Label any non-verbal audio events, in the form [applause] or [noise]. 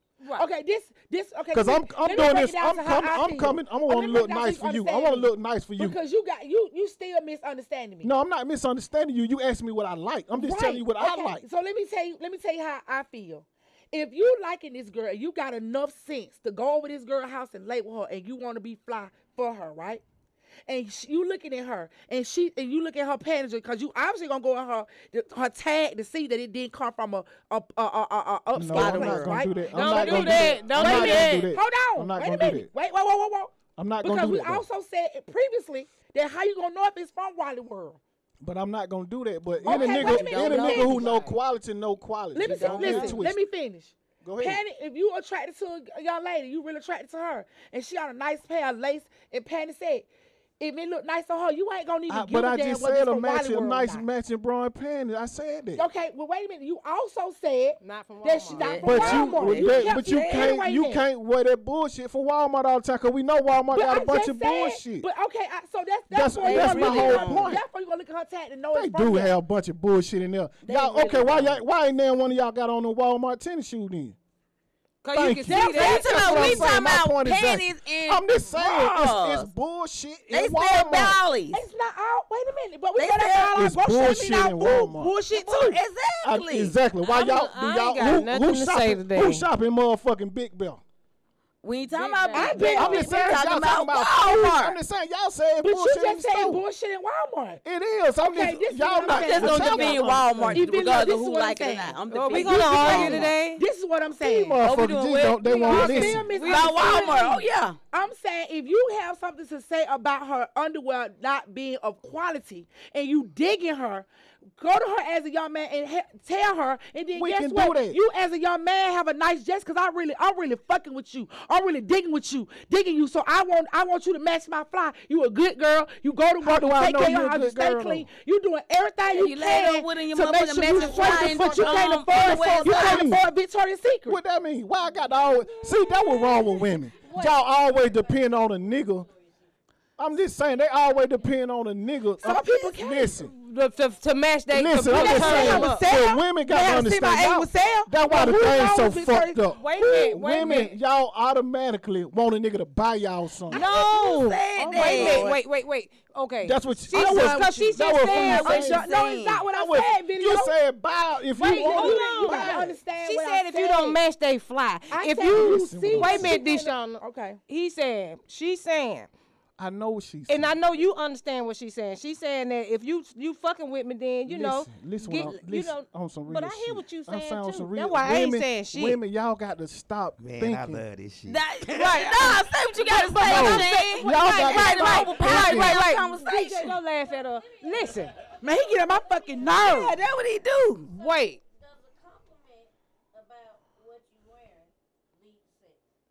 Right. Okay, this this okay. Cause see, I'm let I'm me doing break it this. down I'm to how coming. I I'm feel. coming. I'm Oh, gonna let me look break it down nice so for you you. I want to understand me. look nice for you. Because you got you you still misunderstanding me. no, I'm not misunderstanding you. You asked me what I like. I'm just telling you what I okay. like. So let me tell you, let me tell you how I feel. If you liking this girl, you got enough sense to go over this girl house and lay with her, and you want to be fly for her, right? And sh- you looking at her, and she, and you look at her panties because you obviously gonna go in her th- her tag to see that it didn't come from a a a a, a No, upscale I'm place, not right? gonna do that. I'm Don't not do gonna that. I'm Don't not do gonna that. Hold on, I'm not gonna wait a do minute, that. wait, whoa, whoa, whoa, whoa. I'm not because gonna do we that. though. also said previously that how you gonna know if it's from Wally World? But I'm not gonna do that. But Okay, any wait nigga, a any minute. Don't nigga know who know anybody. quality, know quality. Let me say, Don't get it listen. Let twisted. me finish. Go ahead. Panty, if you attracted to a g- young lady, you really attracted to her, and she got a nice pair of lace and panties set, if it look nice on her, you ain't gonna need to I, give but a I damn just whether said it's a from Wally matching, World or nice not. matching brown panties. I said that. Okay, well wait a minute. You also said Not from that she Walmart. not from But Walmart. you, but, kept but you reiterating can't, you that. can't wear that bullshit for Walmart all the time. Cause we know Walmart But got I a bunch just of said- bullshit. But okay, I, so that's That's- that's, why you that's gonna my look whole at her- point. That's why you gonna look at her tag and know They it's from do there. have a bunch of bullshit in there. Y'all, really okay, why y'all, why ain't there one of y'all got on no Walmart tennis shoe then? Cause Thank you you. can see that. That's what I'm what I'm we saying. talking My about point is that- panties and I'm just saying, it's, bras. it's bullshit They in said Walmart. dollies. It's not all. Wait a minute, but we They gotta said- all our It's groceries bullshit and in our food Walmart. bullshit Well, too. I- Exactly. exactly. Why I'm- y'all, I ain't do y'all got who, nothing who to say shopping, today. who shopping motherfucking Big Bell? We ain't talking about Big big Big bag. I'm just We saying, y'all talking about food. Walmart. I'm just saying, y'all saying But you bullshit in just the say store. bullshit in Walmart. It is. I'm Okay, this just, is y'all what not. I'm Just saying. gonna y'all defend not- Walmart, Even though regardless this of is who what I'm like it or saying. not. I'm Well, we defending gonna Walmart. argue today. This is what I'm These saying. motherfuckers doing just what- don't, they we won't all listen. still miss- About Walmart. Oh yeah. I'm saying if you have something to say about her underwear not being of quality and you digging her, go to her as a young man and he- tell her, and then We guess can do what? that. You as a young man have a nice dress because I really, I'm really fucking with you. I'm really digging with you, digging you. So I want, I want you to match my fly. You a good girl. You go to work. do you I take know care you a of your house. You good stay girl, clean. You doing everything And you, you lay can your wood in your to motherfucking make sure you matching fly straight and the foot. You can't um, afford, underwear you and can't socks. afford Victoria's Secret. What that mean? Why I got to always see that was wrong with women. Y'all always depend on a nigga. I'm just saying they always depend on a nigga. Some Uh, people can't. Listen, To, to, to match they. listen. to I'm put just her saying. up. Well, women got to Now, see my understand. eight y'all- with Sarah? That's why Well, the who thing's so knows if fucked there's- up. Wait a minute, wait a women, minute. y'all automatically want a nigga to buy y'all something. No. said wait, a minute, that. wait, wait, wait. Okay. That's what she I was- said. Because she that just was said. what I'm saying. what she No, said. it's not what I That was- said, video. You said buy if Wait, you hold want on. it. You buy gotta it. understand She what I said if you don't match, they fly. I if said you Listen, see, what wait I'm a minute, she said- Deshauna. Okay. He said. She saying. I know what she's. And I know you understand what she's saying. She's saying that if you you fucking with me, then you know, Listen, listen, get- when I'm, you listen know. on some real but I shit. hear what you I'm saying on too. some real That's why I ain't women- saying shit. Women, y'all got to stop Man, I thinking. love this [laughs] shit. That, right. No, I say what you gotta say. no. Shane. Y'all got right, to right, stop right, right, thinking. right, DJ, Conversation. don't laugh at her. Listen, Man, he get on my fucking Yeah, nerve. that's what he do. wait. Does a compliment about what you wearing lead sex?